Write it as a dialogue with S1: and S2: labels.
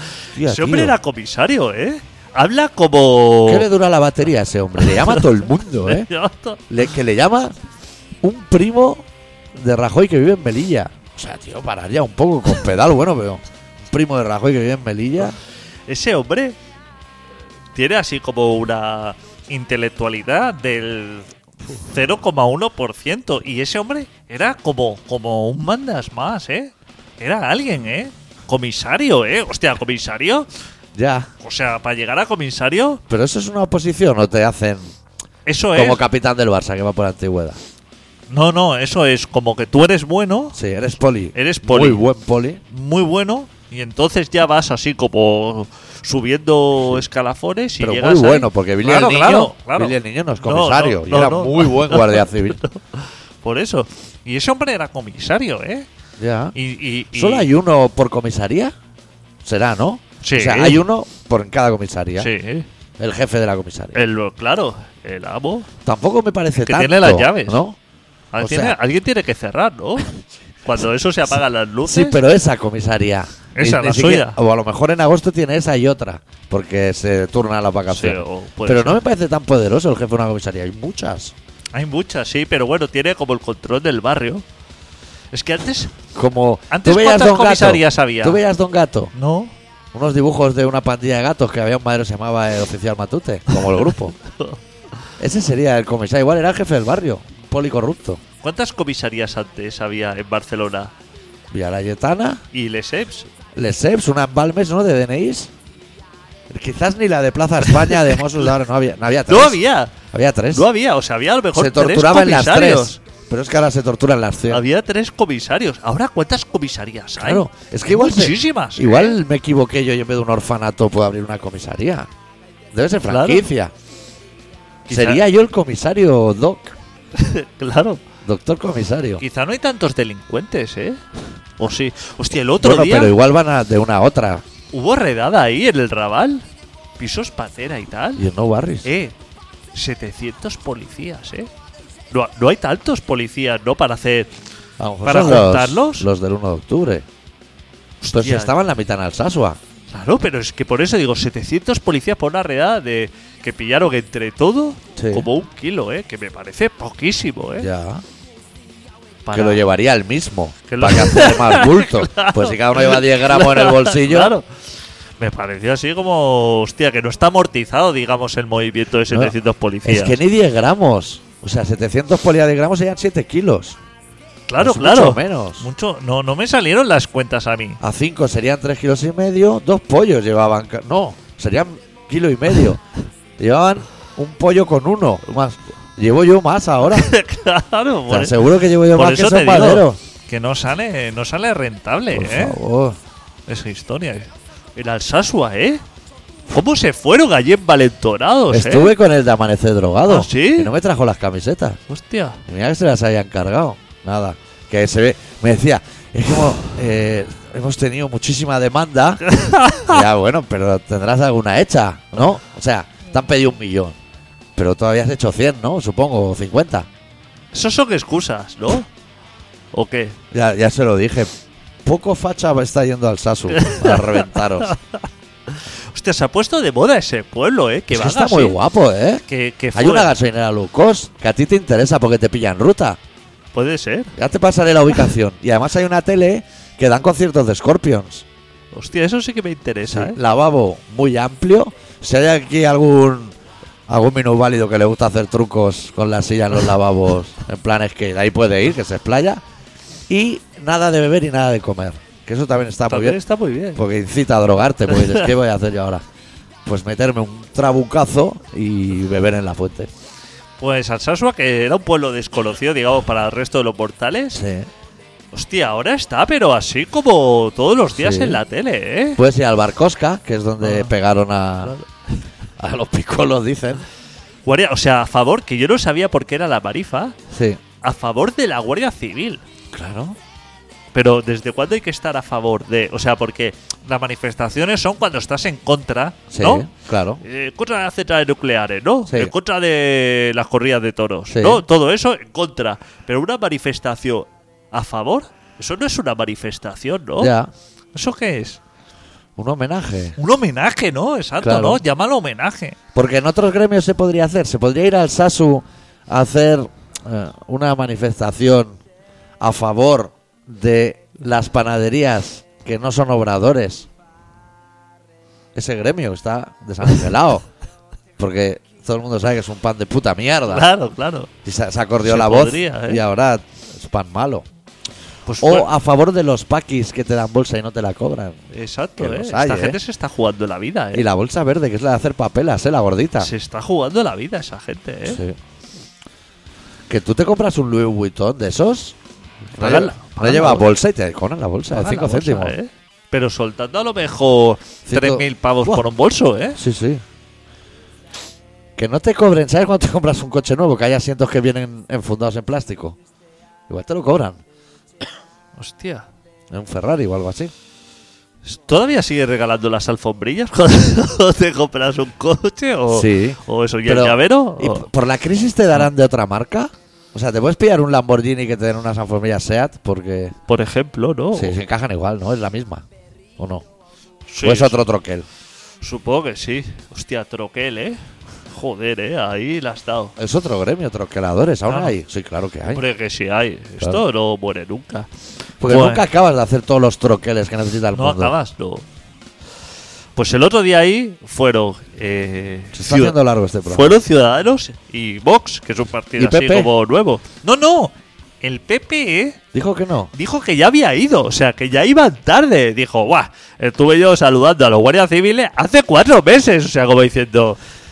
S1: Tía,
S2: Ese hombre
S1: tío,
S2: era comisario, ¿eh? Habla como...
S1: ¿Qué le dura la batería a ese hombre? Le llama a todo el mundo, ¿eh? Le- que le llama un primo de Rajoy que vive en Melilla. O sea, tío, parar ya un poco con pedal, bueno, pero un primo de Rajoy que vive en Melilla.
S2: Ese hombre tiene así como una intelectualidad del 0,1%. Y ese hombre era como, como un mandas más, ¿eh? Era alguien, ¿eh? Comisario, ¿eh? Hostia, comisario.
S1: Ya.
S2: O sea, para llegar a comisario,
S1: Pero eso es una oposición o te hacen
S2: eso es...
S1: como capitán del Barça que va por antigüedad.
S2: No, no, eso es como que tú eres bueno,
S1: Sí, eres poli.
S2: Eres poli.
S1: Muy buen poli.
S2: muy bueno, y entonces ya vas así como subiendo escalafones y
S1: pero
S2: llegas
S1: muy
S2: ahí.
S1: bueno, porque Billy
S2: Claro,
S1: el Niño,
S2: claro, claro.
S1: Billy el Niño no es
S2: No, no,
S1: comisario y
S2: no,
S1: era
S2: no.
S1: muy buen guardia civil.
S2: Por eso. Y ese hombre era comisario, ¿eh?
S1: ya.
S2: Y, y- y-
S1: ¿Solo hay uno por comisaría? Será, ¿no?
S2: Sí.
S1: O sea, hay uno por en cada comisaría.
S2: Sí,
S1: El jefe de la comisaría.
S2: el, claro, el amo.
S1: Tampoco me parece
S2: que
S1: tanto.
S2: tiene las llaves.
S1: ¿no?
S2: Alguien,
S1: O sea-
S2: tiene, alguien tiene que cerrar, ¿no? Cuando eso se apagan las luces.
S1: Sí, pero esa comisaría
S2: Esa
S1: Ni-
S2: es la
S1: ni siquiera-
S2: suya.
S1: o a lo mejor en agosto tiene esa y otra, porque se turnan las vacaciones.
S2: Sí, o puede
S1: Pero
S2: ser.
S1: no me parece tan poderoso el jefe de una comisaría, hay muchas.
S2: Hay muchas, sí, pero bueno, tiene como el control del barrio. Es que antes.
S1: Como
S2: Antes,
S1: tú veías
S2: ¿cuántas
S1: Don Gato,
S2: comisarías había?
S1: Tú veías Don Gato,
S2: No.
S1: unos dibujos de una pandilla de gatos que había un madero que se llamaba el oficial Matute, como el grupo. Ese sería el comisario, igual era el jefe del barrio, un policorrupto.
S2: ¿Cuántas comisarías antes había en Barcelona?
S1: Villalayetana,
S2: Y Lesseps.
S1: Lesseps, unas Balmes, ¿no? De DNIs. Quizás ni la de Plaza España de Mossos de ahora no había. No había tres.
S2: No había.
S1: Había tres.
S2: No había. O sea, había a lo mejor
S1: se torturaba en
S2: tres
S1: las
S2: comisarios.
S1: tres. Pero es que ahora se torturan las tres.
S2: Había tres comisarios. Ahora, ¿cuántas comisarías hay?
S1: Claro, es que
S2: Hay
S1: igual. se-
S2: Muchísimas. ¿eh?
S1: igual me equivoqué yo y en vez de un orfanato puedo abrir una comisaría. Debe ser
S2: Claro.
S1: franquicia.
S2: Quizá-
S1: Sería yo el comisario Doc.
S2: ¿eh? claro.
S1: Doctor comisario.
S2: Quizá no hay tantos delincuentes, ¿eh? O sí. Hostia, el otro
S1: Bueno,
S2: día
S1: pero igual van a- de una a otra.
S2: hubo redada ahí en el Raval. Pisos pacera y tal.
S1: Y en No Barris.
S2: Eh, 700 policías, ¿eh? No, no hay tantos policías, ¿no? Para hacer...
S1: A lo mejor
S2: ¿para
S1: son los-
S2: juntarlos?
S1: Los, del 1 de octubre. Pues
S2: Hostia,
S1: estaban la mitad en Alsasua.
S2: Claro, pero es que por eso digo, 700 policías por una redada de que pillaron entre todo
S1: Sí.
S2: como un kilo, ¿eh? Que me parece poquísimo, ¿eh?
S1: Ya.
S2: Para-
S1: Que lo llevaría el mismo.
S2: Que lo-
S1: Para que hacer más bulto. Pues si cada uno lleva 10 gramos en el bolsillo.
S2: Claro. Me pareció así como, hostia, que no está amortizado, digamos, el movimiento de 700 policías.
S1: Es que ni 10 gramos. O sea, 700 polillas de gramos serían 7 kilos.
S2: claro,
S1: es
S2: claro.
S1: Pues Mucho menos.
S2: Mucho- no, no me salieron las cuentas a mí.
S1: A 5 serían 3 kilos y medio. Dos pollos llevaban. ca- No, serían kilo y medio. llevaban un pollo con uno. Más. Llevo yo más ahora. Te
S2: claro, por, e-
S1: aseguro que llevo yo
S2: por
S1: más que
S2: eso te
S1: esos
S2: digo
S1: maderos.
S2: que no sale, no sale rentable,
S1: Por
S2: ¿eh?
S1: favor.
S2: Esa historia. El Alsasua, ¿eh? ¿Cómo se fueron allí envalentonados, eh?
S1: Estuve con el de amanecer drogado.
S2: ¿Ah, sí?
S1: Y no me trajo las camisetas.
S2: Hostia.
S1: Y Mira que se las hayan cargado. Nada. Que se ve. Me decía, es como. eh, hemos tenido muchísima demanda. ya, bueno, pero tendrás alguna hecha, ¿no? O sea, te han pedido un millón. Pero todavía has hecho 100, ¿no? Supongo, o 50.
S2: Eso son excusas, ¿no? ¿O qué?
S1: Ya, ya se lo dije. Poco facha va- está yendo al Sasu para reventaros.
S2: Hostia, se ha puesto de moda ese pueblo, ¿eh? Que
S1: Es
S2: va
S1: que está muy guapo, ¿eh?
S2: Que, que
S1: Hay
S2: fue-
S1: una gasolinera low cost que a ti te interesa porque te pillan ruta.
S2: Puede ser.
S1: Ya te pasaré la ubicación. Y además hay una tele que dan conciertos de Scorpions.
S2: Hostia, eso sí que me
S1: Sí,
S2: interesa, ¿eh?
S1: Lavabo muy amplio. Si hay aquí algún algún minusválido que le gusta hacer trucos con la silla en los lavabos, en plan es que ahí puede ir, que se explaya. Y nada de beber y nada de comer. Que eso también está muy
S2: También
S1: bien.
S2: está muy bien.
S1: Porque incita a drogarte, porque dices, ¿qué voy a hacer yo ahora? Pues meterme un trabucazo y beber en la fuente.
S2: Pues Alsasua, que era un pueblo desconocido, digamos, para el resto de los mortales.
S1: Sí.
S2: Hostia, ahora está, pero así como todos los días
S1: Sí.
S2: en la tele, ¿eh?
S1: Puedes ir al bar Cosca, que es donde
S2: Ah,
S1: pegaron a, a los picolos, dicen.
S2: Guardia- o sea, a favor, que yo no sabía por qué era la marifa,
S1: Sí.
S2: a favor de la Guardia Civil.
S1: Claro.
S2: Pero ¿desde cuándo hay que estar a favor de...? O sea, porque las manifestaciones son cuando estás en contra,
S1: Sí,
S2: ¿no?
S1: claro.
S2: Eh, En contra de las centrales nucleares, ¿no?
S1: Sí.
S2: En contra de las corridas de toros,
S1: Sí.
S2: ¿no? Todo eso en contra. Pero una manifestación a favor, eso no es una manifestación, ¿no?
S1: Ya.
S2: ¿Eso qué es?
S1: Un homenaje.
S2: Un homenaje, ¿no? Exacto,
S1: Claro.
S2: ¿no? Llámalo homenaje.
S1: Porque en otros gremios se podría hacer. Se podría ir al SASU a hacer eh, una manifestación a favor de las panaderías que no son obradores. Ese gremio está desangelado. porque todo el mundo sabe que es un pan de puta mierda.
S2: Claro, claro.
S1: Y se, se acordió
S2: Se
S1: la
S2: podría,
S1: voz
S2: ¿eh?
S1: y ahora es pan malo.
S2: Pues
S1: O
S2: bueno,
S1: a favor de los paquis que te dan bolsa y no te la cobran.
S2: exacto,
S1: que
S2: ¿eh?
S1: los
S2: Esta
S1: hay, ¿eh?
S2: gente se está jugando la vida, ¿eh?
S1: Y la bolsa verde, que es la de hacer papelas, ¿eh? La gordita.
S2: Se está jugando la vida esa gente, ¿eh?
S1: Sí. Que tú te compras un Louis Vuitton de esos. No,
S2: Pagan
S1: lle-
S2: la-
S1: no
S2: pagan
S1: lleva
S2: la bolsa.
S1: bolsa y te cobran la bolsa de
S2: Paga
S1: 5
S2: la bolsa,
S1: céntimos.
S2: ¿eh? Pero soltando a lo mejor
S1: Ciento-
S2: 3.000 pavos
S1: Buah.
S2: por un bolso, ¿eh?
S1: Sí, sí. Que no te cobren, ¿sabes cuando te compras un coche nuevo? Que hay asientos que vienen enfundados en plástico. Igual te lo cobran.
S2: Hostia.
S1: En un Ferrari o algo así.
S2: ¿Todavía sigue regalando las alfombrillas cuando te compras un coche? ¿O,
S1: Sí.
S2: o eso? ¿Y
S1: Pero-
S2: el llavero?
S1: ¿Y
S2: O-
S1: p- por la crisis te darán de otra marca? O sea, ¿te puedes pillar un Lamborghini que te den unas alfombrillas SEAT? Porque
S2: Por ejemplo, ¿no?
S1: se, se encajan igual, ¿no? Es la misma. ¿O no?
S2: Sí,
S1: ¿O es otro troquel?
S2: Supongo que sí. Hostia, troquel, ¿eh? Joder, ¿eh? Ahí la has dado.
S1: Es otro gremio, troqueladores. ¿Aún
S2: Claro.
S1: hay? Sí, claro que hay.
S2: Hombre, que sí hay. Esto
S1: ¿Eh? Claro.
S2: no muere nunca.
S1: Porque
S2: Joder.
S1: nunca acabas de hacer todos los troqueles que necesita el
S2: pues- No
S1: mundo.
S2: acabas, no. Pues el otro día ahí fueron. eh,
S1: Se está
S2: ciu-
S1: haciendo largo este programa.
S2: fueron Ciudadanos y Vox, que es un partido
S1: ¿Y
S2: así
S1: PP?
S2: como nuevo. No, no. El ¿eh? PPE
S1: Dijo que no.
S2: dijo que ya había ido, o sea, que ya iban tarde. Dijo, guau, estuve yo saludando a los guardias civiles hace cuatro meses, o sea, como diciendo,